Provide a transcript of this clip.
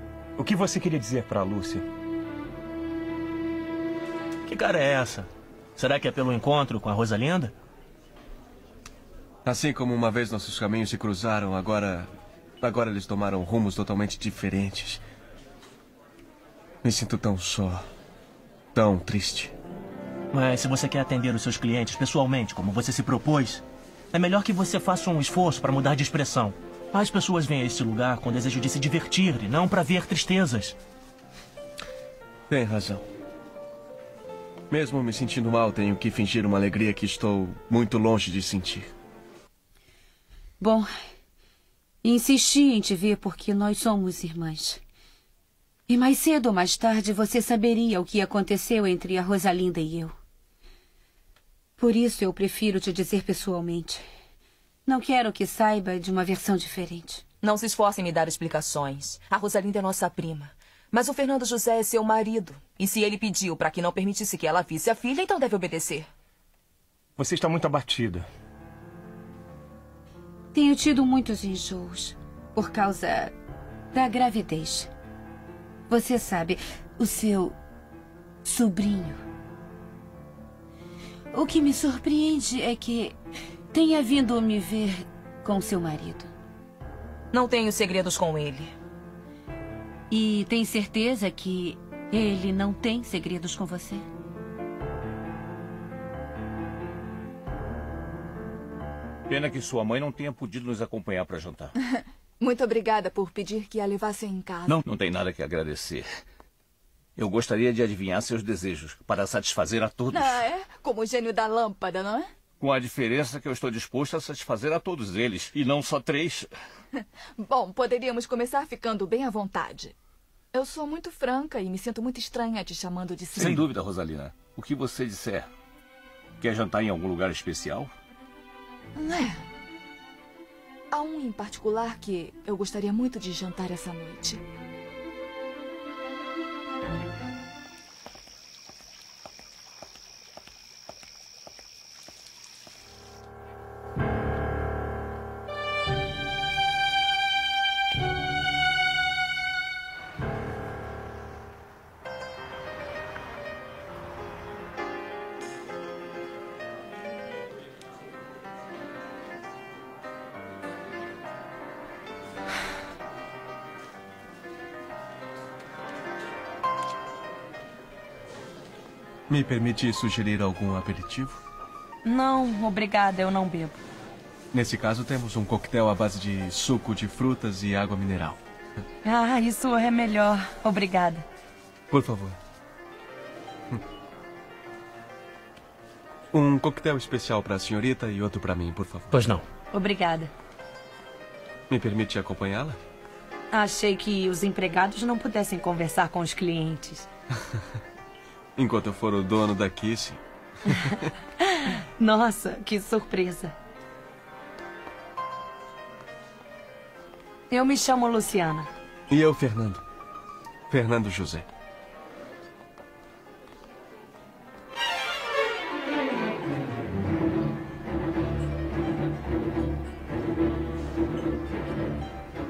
O que você queria dizer para a Lúcia? Que cara é essa? Será que é pelo encontro com a Rosalinda? Assim como uma vez nossos caminhos se cruzaram, agora. Agora eles tomaram rumos totalmente diferentes. Me sinto tão só. Tão triste. Mas se você quer atender os seus clientes pessoalmente, como você se propôs, é melhor que você faça um esforço para mudar de expressão. As pessoas vêm a este lugar com desejo de se divertir e não para ver tristezas. Tem razão. Mesmo me sentindo mal, tenho que fingir uma alegria que estou muito longe de sentir. Bom, insisti em te ver porque nós somos irmãs. E mais cedo ou mais tarde você saberia o que aconteceu entre a Rosalinda e eu. Por isso eu prefiro te dizer pessoalmente. Não quero que saiba de uma versão diferente. Não se esforce em me dar explicações. A Rosalinda é nossa prima. Mas o Fernando José é seu marido. E se ele pediu para que não permitisse que ela visse a filha, então deve obedecer. Você está muito abatida. Tenho tido muitos enjoos por causa da gravidez. Você sabe, o seu sobrinho. O que me surpreende é que tenha vindo me ver com seu marido. Não tenho segredos com ele. E tem certeza que ele não tem segredos com você? Pena que sua mãe não tenha podido nos acompanhar para jantar. Muito obrigada por pedir que a levassem em casa. Não, não tem nada que agradecer. Eu gostaria de adivinhar seus desejos, para satisfazer a todos. Ah, é? Como o gênio da lâmpada, não é? Com a diferença que eu estou disposto a satisfazer a todos eles, e não só três. Bom, poderíamos começar ficando bem à vontade. Eu sou muito franca e me sinto muito estranha te chamando de Sem dúvida, Rosalina. O que você disser. Quer jantar em algum lugar especial? É. Há um em particular que eu gostaria muito de jantar essa noite. Me permite sugerir algum aperitivo? Não, obrigada, eu não bebo. Nesse caso, temos um coquetel à base de suco de frutas e água mineral. Ah, isso é melhor. Obrigada. Por favor. Um coquetel especial para a senhorita e outro para mim, por favor. Pois não. Obrigada. Me permite acompanhá-la? Achei que os empregados não pudessem conversar com os clientes. Enquanto eu for o dono daqui, sim. Nossa, que surpresa. Eu me chamo Luciana. E eu, Fernando. Fernando José.